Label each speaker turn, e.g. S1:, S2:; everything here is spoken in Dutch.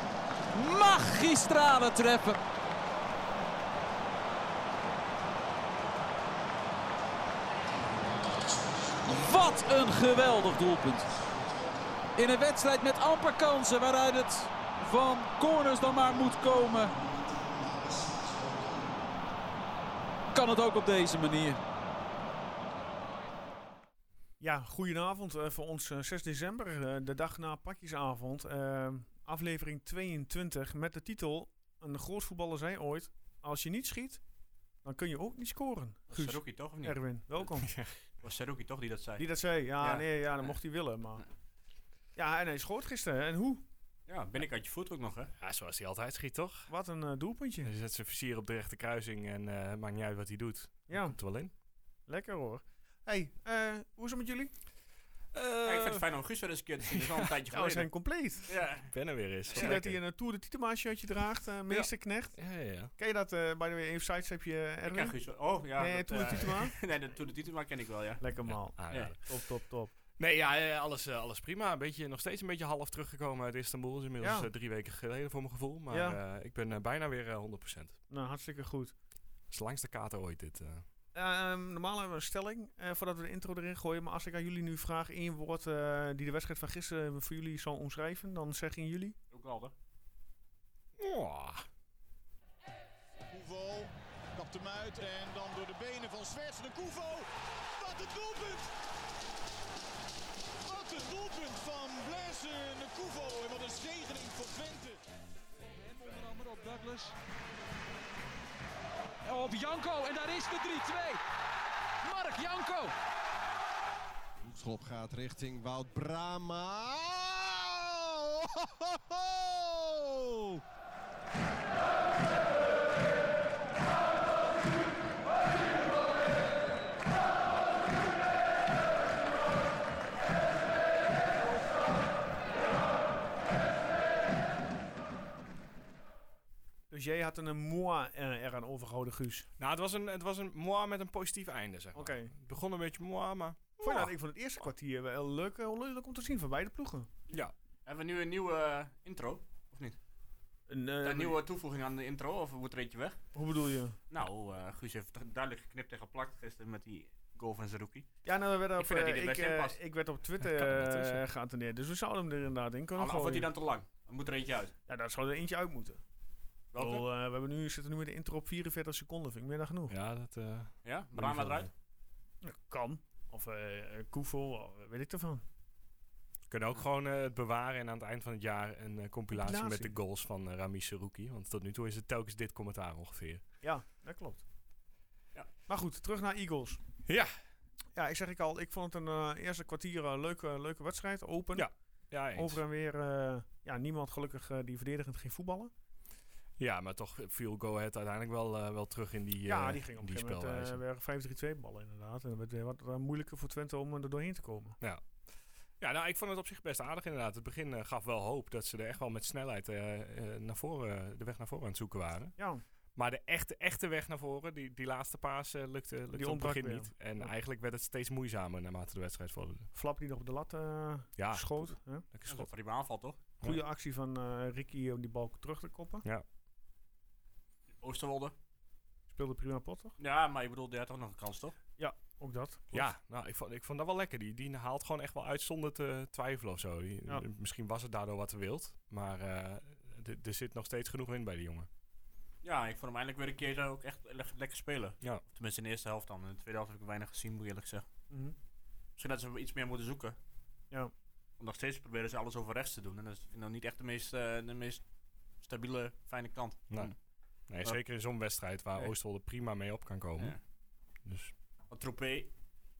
S1: Magistrale treffen. Wat een geweldig doelpunt. In een wedstrijd met amper kansen waaruit het van corners dan maar moet komen. Kan het ook op deze manier.
S2: Ja, goedenavond eh, voor ons eh, 6 december, eh, de dag na pakjesavond. Eh, aflevering 22 met de titel, een grootvoetballer zei ooit, als je niet schiet, dan kun je ook niet scoren.
S3: Was
S2: Guus,
S3: Saruki toch of niet?
S2: Erwin, welkom.
S3: Was Saruki toch die dat zei?
S2: Die dat zei, ja,
S3: Ja.
S2: nee, ja, dat mocht hij willen, maar... Ja, en hij schoot gisteren. En hoe?
S3: Ja, binnenkant je voet ook nog, hè?
S4: Ja, zoals hij altijd schiet, toch?
S2: Wat een eh, doelpuntje.
S4: Hij zet zijn versier op de rechte kruising en eh, het maakt niet uit wat hij doet.
S2: Ja,
S4: Komt er wel in.
S2: lekker hoor. hey, eh, hoe is het met jullie?
S3: Ja, ik vind het fijn om Guus weer eens een keer te zien. Dat is al een tijdje
S2: Nou, we
S3: geleden.
S2: zijn compleet.
S3: Ja.
S4: Ik ben er weer eens.
S2: Ik zie dat hij een eh, Tour de Titema shirtje draagt, eh meesterknecht.
S4: Ja, ja, ja.
S2: Ken je dat, eh by the way, even sidestepje, eh,
S3: Ik ken
S2: Erwin?
S3: Guus wel. Oh, ja.
S2: nee,
S3: dat,
S2: Tour de
S3: eh,
S2: Titema?
S3: nee, de Tour de Titema ken ik wel, ja.
S2: Lekker
S4: Ah, Ja,
S2: man.
S4: aanrader.
S3: Ja.
S2: Top, top, top.
S4: Nee, ja, eh, alles, eh, alles prima. Een beetje, nog steeds een beetje half teruggekomen uit Istanbul. Is inmiddels
S2: Ja.
S4: eh, drie weken geleden voor mijn gevoel. Maar
S2: Ja.
S4: eh, ik ben eh, bijna weer eh, 100%. Dat
S2: Nou, hartstikke goed.
S4: is de langste kater ooit dit. eh.
S2: Eh, ehm, normaal hebben we een stelling eh, voordat we de intro erin gooien. Maar als ik aan jullie nu vraag één woord eh, die de wedstrijd van gisteren voor jullie zal omschrijven, dan zeggen jullie.
S3: Ook al, hè?
S4: Oh,
S5: Koevo kapt hem uit en dan door de benen van Zwerts de Koevo. Wat een doelpunt! Wat een doelpunt van Blaise de Koevo en wat een zegening voor Twente.
S1: Onder andere op Douglas. Op Janko en daar is de 3-2. Mark Janko.
S5: Schop gaat richting Wout Brama.
S2: Dus jij had een eh, moi eh, eraan overgehouden, Guus.
S4: Nou, het was een, het was een moi met een positief einde, zeg maar.
S2: Oké.
S4: Het begon een beetje moi, maar...
S2: Vond je dat? Ik vond het eerste kwartier wel heel leuk, eh, leuk om te zien van beide ploegen.
S4: Ja.
S3: Hebben we nu een nieuwe eh, intro? Of niet?
S2: Een, eh,
S3: Een nieuwe toevoeging aan de intro? Of wordt er eentje weg?
S2: Hoe bedoel je?
S3: Nou, eh, Guus heeft toch duidelijk geknipt en geplakt gisteren met die goal van Saruki.
S2: Ja, nou, we werden
S3: Ik
S2: op,
S3: vind dat
S2: eh,
S3: hij er
S2: ik,
S3: best in
S2: eh,
S3: past.
S2: ik werd op Twitter
S4: Kan er net
S2: eh,
S4: tussen.
S2: geattendeerd, dus we zouden hem er inderdaad in kunnen
S3: Maar of wordt die
S2: gooien.
S3: dan te lang? Dan moet er eentje uit.
S2: Ja, daar zou er eentje uit moeten. Ik
S3: Welke?
S2: bedoel, eh, we hebben nu, zitten nu met de intro op 44 seconden, vind ik meer dan genoeg.
S4: Ja, dat... eh,
S3: Ja, Brahma eruit.
S2: Ja, Kan. Of eh eh, Koevel, of weet ik ervan.
S4: We kunnen ook gewoon eh, het bewaren en aan het eind van het jaar een eh, compilatie met
S2: Compilatie.
S4: de goals van eh, Rami Serouki. Want tot nu toe is het telkens dit commentaar ongeveer.
S2: Ja, dat klopt.
S3: Ja.
S2: Maar goed, terug naar Eagles.
S4: Ja.
S2: Ja, ik zeg ik al, ik vond het een eh, eerste kwartier een leuke, leuke wedstrijd. Open.
S4: Ja, Ja, eens.
S2: Over en weer eh, ja, niemand gelukkig eh, die verdedigend ging voetballen.
S4: ja maar toch viel Go Ahead uiteindelijk wel, eh, wel terug in die,
S2: ja,
S4: eh,
S2: die ging op een
S4: die
S2: gegeven moment
S4: spelwijze.
S2: eh, weer 5-3-2 ballen inderdaad. En het werd weer wat eh, moeilijker voor Twente om eh, er doorheen te komen.
S4: ja, nou, ik vond het op zich best aardig inderdaad. Het begin eh, gaf wel hoop dat ze er echt wel met snelheid eh, eh, naar voren, de weg naar voren aan het zoeken waren.
S2: Ja,
S4: Maar de echte, echte weg naar voren, die, die laatste paas, eh, lukte, lukte op het
S2: ontbrak
S4: begin
S2: weer.
S4: niet. En
S2: Ja.
S4: eigenlijk werd het steeds moeizamer naarmate de wedstrijd vorderde.
S2: Flap die nog op de lat eh,
S4: Ah, Ja,
S2: schoot. Hè?
S4: lekker
S3: Dat is een
S4: schot.
S3: prima aanval, toch?
S2: Goede actie van eh, Ricky om die bal terug te koppen.
S3: Oosterwolde.
S2: Speelde prima pot, toch?
S3: Ja, maar ik bedoel, die had toch nog een kans, toch?
S2: Ook dat.
S4: Ja, nou, ik vond, ik vond dat wel lekker. Die, die haalt gewoon echt wel uit zonder te twijfelen of zo. Die-
S2: Ja.
S4: Misschien was het daardoor wat te wild. Maar eh, d- er zit nog steeds genoeg in bij die jongen.
S3: Ja, ik vond hem eindelijk weer een keer eh, ook echt le- lekker spelen.
S4: Ja.
S3: Tenminste in de eerste helft dan. In de tweede helft heb ik weinig gezien, moet ik eerlijk zeggen.
S2: Mhm.
S3: Misschien dat ze iets meer moeten zoeken.
S2: Ja.
S3: Want nog steeds proberen ze alles over rechts te doen. En dat vind ik nou niet echt de meest, eh, de meest stabiele, fijne kant.
S4: Nee.
S3: Mm.
S4: Nee,
S3: Ja.
S4: zeker in zo'n wedstrijd waar
S3: Nee.
S4: Oosterwolde prima mee op kan komen.
S3: Ja.
S4: Dus
S3: Want Troepé is